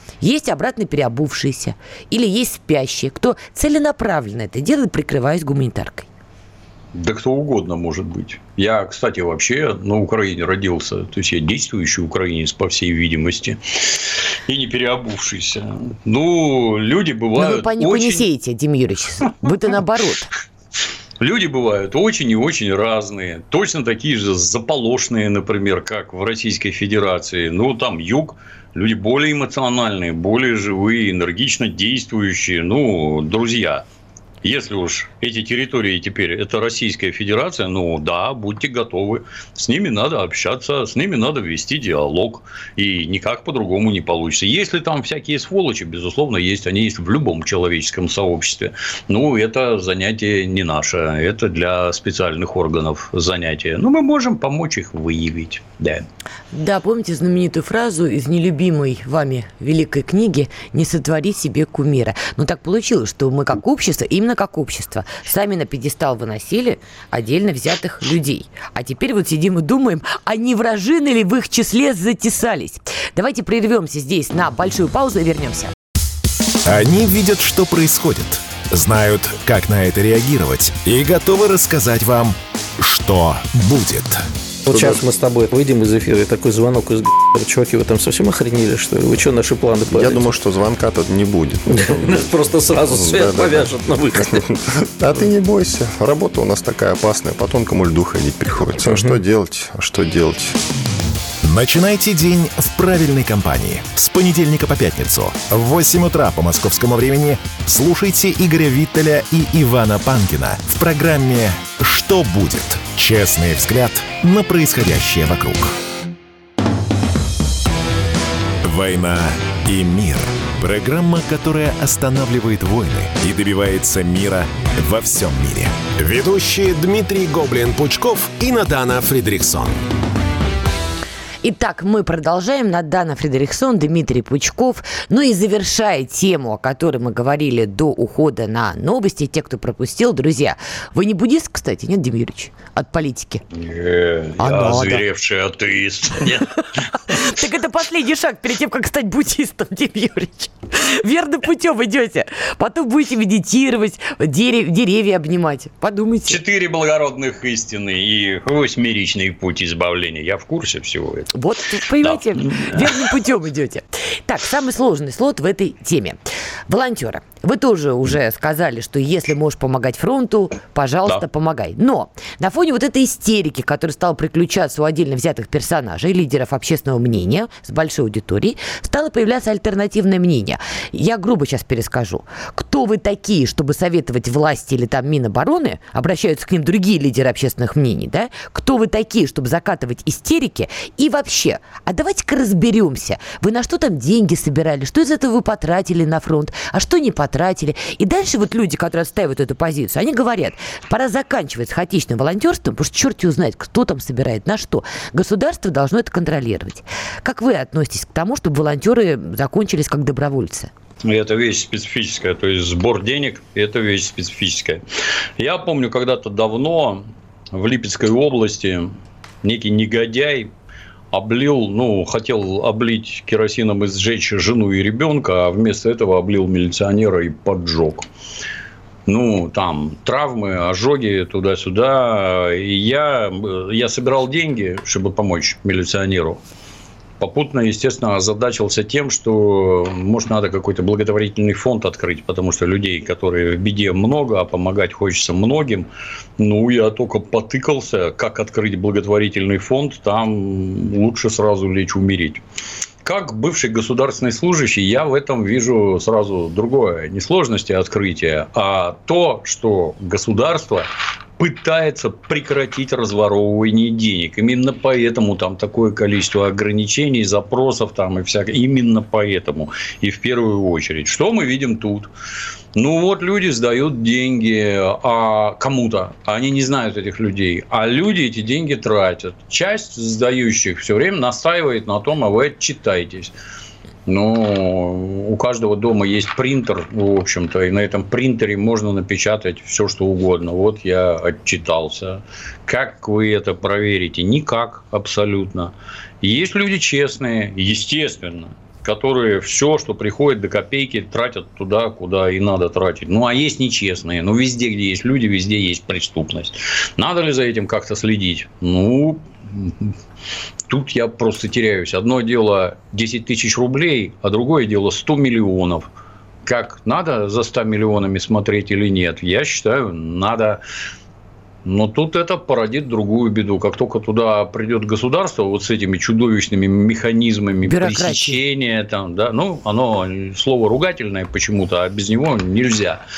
есть обратно переобувшиеся или есть спящие, кто целенаправленно это делает, прикрываясь гуманитаркой. Да кто угодно может быть. Я, кстати, вообще на Украине родился. То есть, я действующий украинец, по всей видимости. И не переобувшийся. Ну, люди бывают... Но вы панику очень... не сеете, Дим Юрьевич. Вы-то наоборот. Люди бывают очень и очень разные. Точно такие же заполошные, например, как в Российской Федерации. Ну, там юг люди более эмоциональные, более живые, энергично действующие, ну, друзья – если уж эти территории теперь это Российская Федерация, ну да, будьте готовы. С ними надо общаться, с ними надо вести диалог. И никак по-другому не получится. Если там всякие сволочи, безусловно, есть. Они есть в любом человеческом сообществе. Ну, это занятие не наше. Это для специальных органов занятие. Но мы можем помочь их выявить. Да. Да, помните знаменитую фразу из нелюбимой вами великой книги «Не сотвори себе кумира». Но так получилось, что мы как общество именно как общество, сами на пьедестал выносили отдельно взятых людей. А теперь вот сидим и думаем, а не вражины ли в их числе затесались? Давайте прервемся здесь на большую паузу и вернемся. Они видят, что происходит, знают, как на это реагировать и готовы рассказать вам, что будет. Вот сейчас мы с тобой выйдем из эфира, и такой звонок из чуваки, вы там совсем охренели, что ли? Вы что, наши планы Я думаю, что звонка тут не будет. Просто сразу свет повяжет на выходе. А ты не бойся. Работа у нас такая опасная, по тонкому льду ходить приходится. А что делать? А что делать? Начинайте день в правильной компании. С понедельника по пятницу в 8 утра по московскому времени слушайте Игоря Виттеля и Ивана Панкина в программе «Что будет?» Честный взгляд на происходящее вокруг. «Война и мир» – программа, которая останавливает войны и добивается мира во всем мире. Ведущие Дмитрий Гоблин-Пучков и Надана Фридриксон. Итак, мы продолжаем. Надана Фредериксон, Дмитрий Пучков. Ну и завершая тему, о которой мы говорили до ухода на новости, те, кто пропустил, друзья, вы не буддист, кстати, нет, Дим Юрьевич, от политики? Нет, а я озверевший атеист. Так это последний шаг перед тем, как стать буддистом, Дим Юрьевич. Верным путем идете. Потом будете медитировать, деревья обнимать. Подумайте. Четыре благородных истины и восьмеричный путь избавления. Я в курсе всего этого. Вот, понимаете, да. верным путем идете. Так, самый сложный слот в этой теме. Волонтеры. Вы тоже уже сказали, что если можешь помогать фронту, пожалуйста, да. помогай. Но на фоне вот этой истерики, которая стала приключаться у отдельно взятых персонажей, лидеров общественного мнения с большой аудиторией, стало появляться альтернативное мнение. Я грубо сейчас перескажу. Кто вы такие, чтобы советовать власти или там Минобороны, обращаются к ним другие лидеры общественных мнений, да? Кто вы такие, чтобы закатывать истерики? И вообще, а давайте-ка разберемся. Вы на что там деньги собирали? Что из этого вы потратили на фронт? А что не потратили? И дальше вот люди, которые отстаивают эту позицию, они говорят, пора заканчивать с хаотичным волонтерством, потому что черт его знает, кто там собирает, на что. Государство должно это контролировать. Как вы относитесь к тому, чтобы волонтеры закончились как добровольцы? Это вещь специфическая, то есть сбор денег – это вещь специфическая. Я помню, когда-то давно в Липецкой области некий негодяй облил, ну, хотел облить керосином и сжечь жену и ребенка, а вместо этого облил милиционера и поджег. Ну, там травмы, ожоги туда-сюда. И я, я собирал деньги, чтобы помочь милиционеру попутно, естественно, озадачился тем, что, может, надо какой-то благотворительный фонд открыть, потому что людей, которые в беде много, а помогать хочется многим. Ну, я только потыкался, как открыть благотворительный фонд, там лучше сразу лечь умереть как бывший государственный служащий, я в этом вижу сразу другое. Не сложности открытия, а то, что государство пытается прекратить разворовывание денег. Именно поэтому там такое количество ограничений, запросов там и всякое. Именно поэтому. И в первую очередь. Что мы видим тут? Ну вот люди сдают деньги а кому-то, они не знают этих людей, а люди эти деньги тратят. Часть сдающих все время настаивает на том, а вы отчитайтесь. Но у каждого дома есть принтер, в общем-то, и на этом принтере можно напечатать все, что угодно. Вот я отчитался. Как вы это проверите? Никак, абсолютно. Есть люди честные, естественно, которые все, что приходит до копейки, тратят туда, куда и надо тратить. Ну, а есть нечестные. Ну, везде, где есть люди, везде есть преступность. Надо ли за этим как-то следить? Ну, тут я просто теряюсь. Одно дело 10 тысяч рублей, а другое дело 100 миллионов. Как надо за 100 миллионами смотреть или нет? Я считаю, надо. Но тут это породит другую беду. Как только туда придет государство вот с этими чудовищными механизмами пресечения, там, да, ну, оно слово ругательное почему-то, а без него нельзя